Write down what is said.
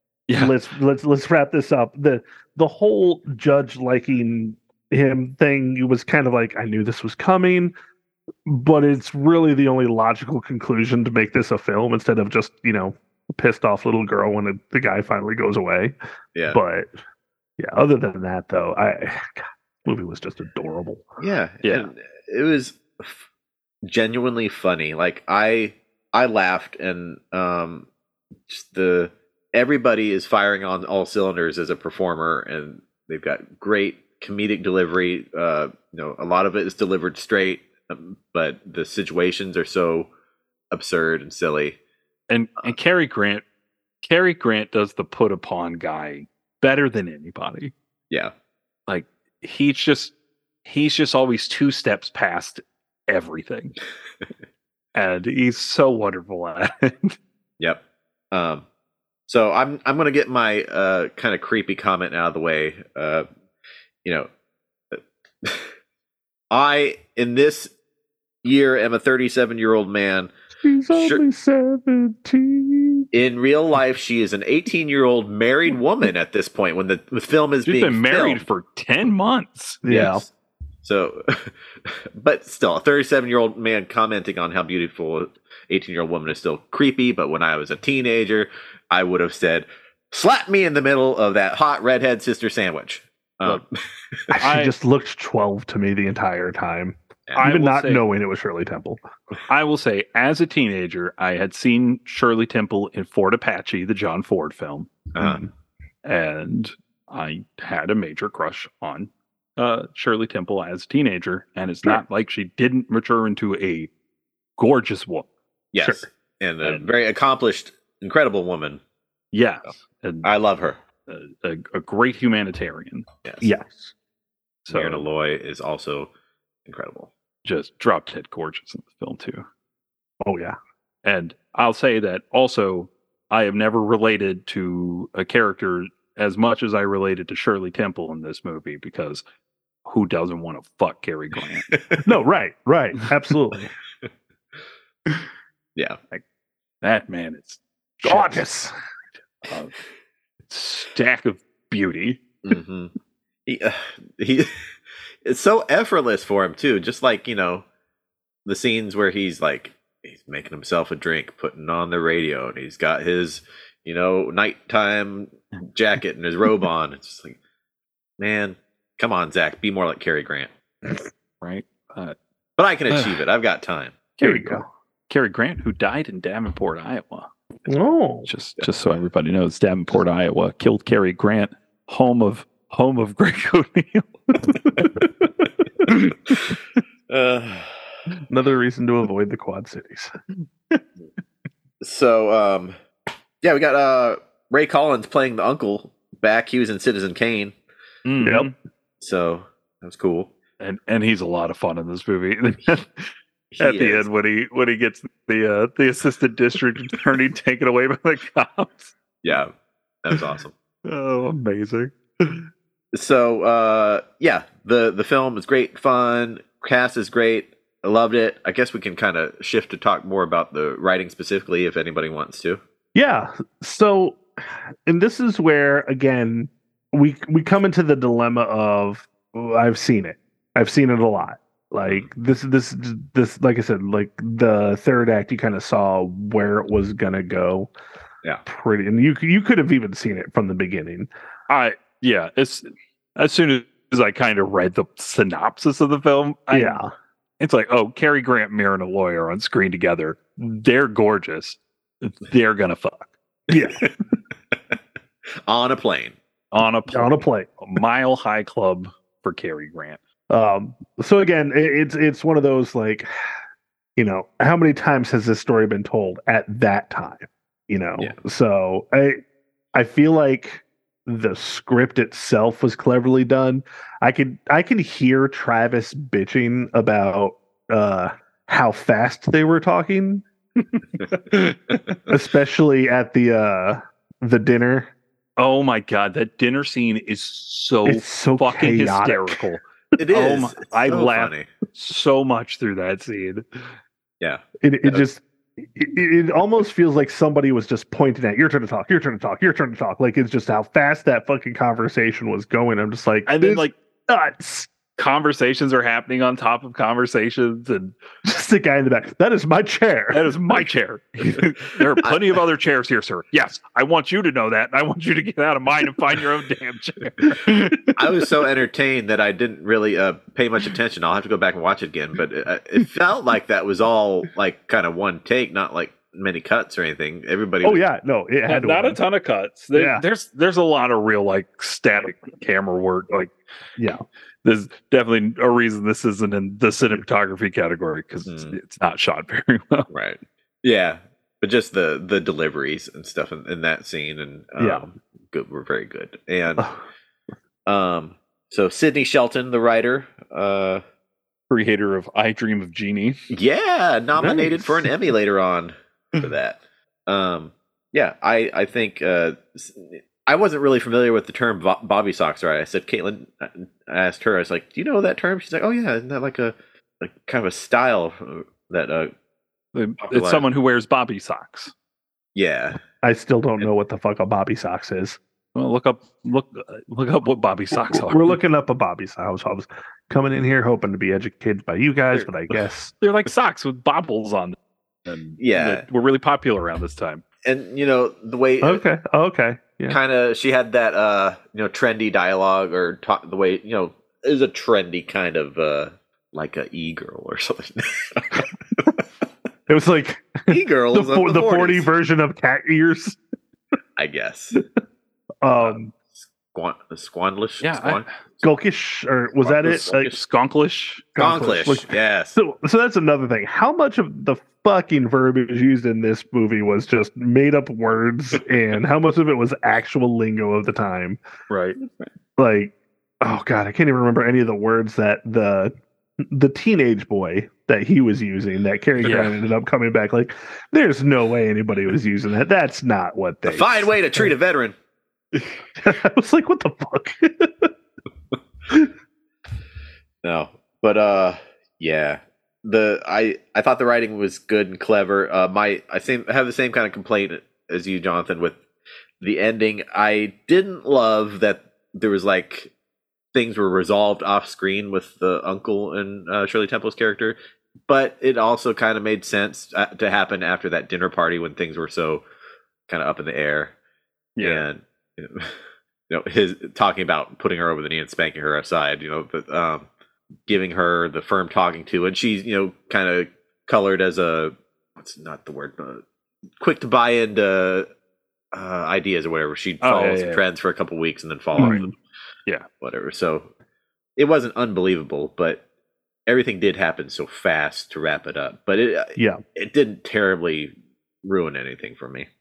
Yeah. Let's let's let's wrap this up. The the whole judge liking him thing was kind of like I knew this was coming, but it's really the only logical conclusion to make this a film instead of just, you know, pissed off little girl when it, the guy finally goes away. Yeah, But yeah, other than that though, I God, movie was just adorable. Yeah, Yeah. and It was f- genuinely funny. Like I, I laughed, and um, just the everybody is firing on all cylinders as a performer, and they've got great comedic delivery. Uh, you know, a lot of it is delivered straight, um, but the situations are so absurd and silly. And and Cary Grant, Cary Grant does the put upon guy better than anybody. Yeah, He's just he's just always two steps past everything. and he's so wonderful at it. yep. Um, so I'm I'm gonna get my uh kind of creepy comment out of the way. Uh, you know, uh, I in this year am a 37 year old man. She's Sure. only 17. In real life, she is an 18 year old married woman at this point when the, the film is She's being been married filmed. for 10 months. Yeah. Yes. So, but still, a 37 year old man commenting on how beautiful 18 year old woman is still creepy. But when I was a teenager, I would have said, "Slap me in the middle of that hot redhead sister sandwich." Um, She I- just looked 12 to me the entire time. I Even will not say- knowing it was Shirley Temple. I will say, as a teenager, I had seen Shirley Temple in Fort Apache, the John Ford film, uh, mm, and I had a major crush on uh, Shirley Temple as a teenager. And it's Sure. not like she didn't mature into a gorgeous woman. yes, Sure. and a And- very accomplished, incredible woman. Yes, and I love her. a, a- a great humanitarian. Yes. Yes. So Myrna Loy is also incredible. just drop dead gorgeous in the film too. Oh yeah. And I'll say that also, I have never related to a character as much as I related to Shirley Temple in this movie because who doesn't want to fuck Cary Grant? No, right, right. Absolutely. Yeah. that man is just Gorgeous. a stack of beauty. hmm He, uh, he, it's so effortless for him too. Just like you know, the scenes where he's like he's making himself a drink, putting on the radio, and he's got his you know nighttime jacket and his robe on. It's just like, man, come on, Zach, be more like Cary Grant. right? But I can achieve it. I've got time. There Cary you go. Grant, Cary Grant, who died in Davenport, Iowa. Oh, Just just so everybody knows, Davenport, Iowa, killed Cary Grant, home of home of Greg O'Neill. Uh, another reason to avoid the Quad Cities. so um, Yeah, we got uh, Ray Collins playing the uncle back. He was in Citizen Kane, Mhm. so that was cool. and and he's a lot of fun in this movie. At He the is- end, when he when he gets the uh, the assistant district attorney taken away by the cops, yeah, that was awesome. oh, amazing! So uh, yeah, the the film is great, fun. Cast is great. I loved it. I guess we can kind of shift to talk more about the writing specifically if anybody wants to. Yeah. So, and this is where again we we come into the dilemma of "Oh, I've seen it. I've seen it a lot. Like this this this like I said, like the third act you kind of saw where it was going to go. Yeah. Pretty and you you could have even seen it from the beginning. I yeah, it's as soon as I kind of read the synopsis of the film, I, yeah. it's like oh, Cary Grant, Mir, and a lawyer on screen together. They're gorgeous. They're gonna fuck Yeah. On a plane. on a on a plate. mile high club for Cary Grant. Um, so again, it, it's it's one of those like, you know, how many times has this story been told at that time? You know, Yeah. so I I feel like the script itself was cleverly done. I could I can hear Travis bitching about uh how fast they were talking, especially at the uh the dinner. Oh my god, that dinner scene is so it's so fucking chaotic. hysterical. It is. Oh my- It's I so laughed. funny. so much through that scene. Yeah. It it Yeah. just it, it it almost feels like somebody was just pointing at your turn to talk, your turn to talk, your turn to talk. Like it's just how fast that fucking conversation was going. I'm just like, And then "This like nuts. conversations are happening on top of conversations and Just the guy in the back. That is my chair. that is my chair. there are plenty of other chairs here, sir. Yes, I want you to know that. and I want you to get out of mine and find your own damn chair. I was so entertained that I didn't really uh, pay much attention. I'll have to go back and watch it again, but it, it felt like that was all like kind of one take, not like many cuts or anything. Everybody. Oh was- yeah, no, it had to not a win. ton of cuts. There- Yeah. There's there's a lot of real like static camera work. Like Yeah. there's definitely a reason this isn't in the cinematography category because Mm. it's, it's not shot very well. Right. Yeah, but just the the deliveries and stuff in, in that scene and um, Yeah. good were very good. And Ugh. um, so Sidney Shelton, the writer, uh, Creator of I Dream of Genie. Yeah, nominated for an Nice. Emmy later on for that. Um, yeah, I I think uh, s- I wasn't really familiar with the term bo- Bobby socks. Right, I said Caitlin. I I asked her. I was like, "Do you know that term?" She's like, "Oh yeah, isn't that like a like kind of a style uh, that uh It's someone who wears bobby socks. yeah I still don't know what the fuck a bobby socks is. Well, look up look uh, look up what Bobby socks are. We're looking up a bobby sock. I was, I was coming in here hoping to be educated by you guys, but I guess They're like socks with bobbles on them. Yeah. that were really popular around this time. and you know the way okay, okay, yeah, kind of she had that uh you know trendy dialogue or talk the way you know it was a trendy kind of uh like a e girl or something it was like e girl the, fo- the forty version of cat ears. I guess. Um, Squan- Squandlish? Yeah, I- Squan- Skulkish, or was that it? Skulkish. Like, Skonklish. Gonklish. Like, yes. So, so that's another thing. How much of the fucking verbiage used in this movie was just made up words, and how much of it was actual lingo of the time? Right. Like, oh god, I can't even remember any of the words that the the teenage boy that he was using that Cary Yeah. Grant ended up coming back. Like, there's no way anybody was using that. That's not what they. A fine way to treat a veteran. I was like, what the fuck? No. But uh yeah. The I I thought the writing was good and clever. Uh my I same I have the same kind of complaint as you, Jonathan, with the ending. I didn't love that there was like things were resolved off screen with the uncle and uh, Shirley Temple's character, but it also kind of made sense uh, to happen after that dinner party when things were so kind of up in the air. Yeah. and you know, you know, his talking about putting her over the knee and spanking her outside you know but um giving her the firm talking to and she's you know kind of colored as a what's not the word but quick to buy into uh ideas or whatever she Oh, yeah, follows yeah, yeah. trends for a couple weeks and then follows Right. them Yeah. whatever so it wasn't unbelievable but everything did happen so fast to wrap it up but it yeah. it didn't terribly ruin anything for me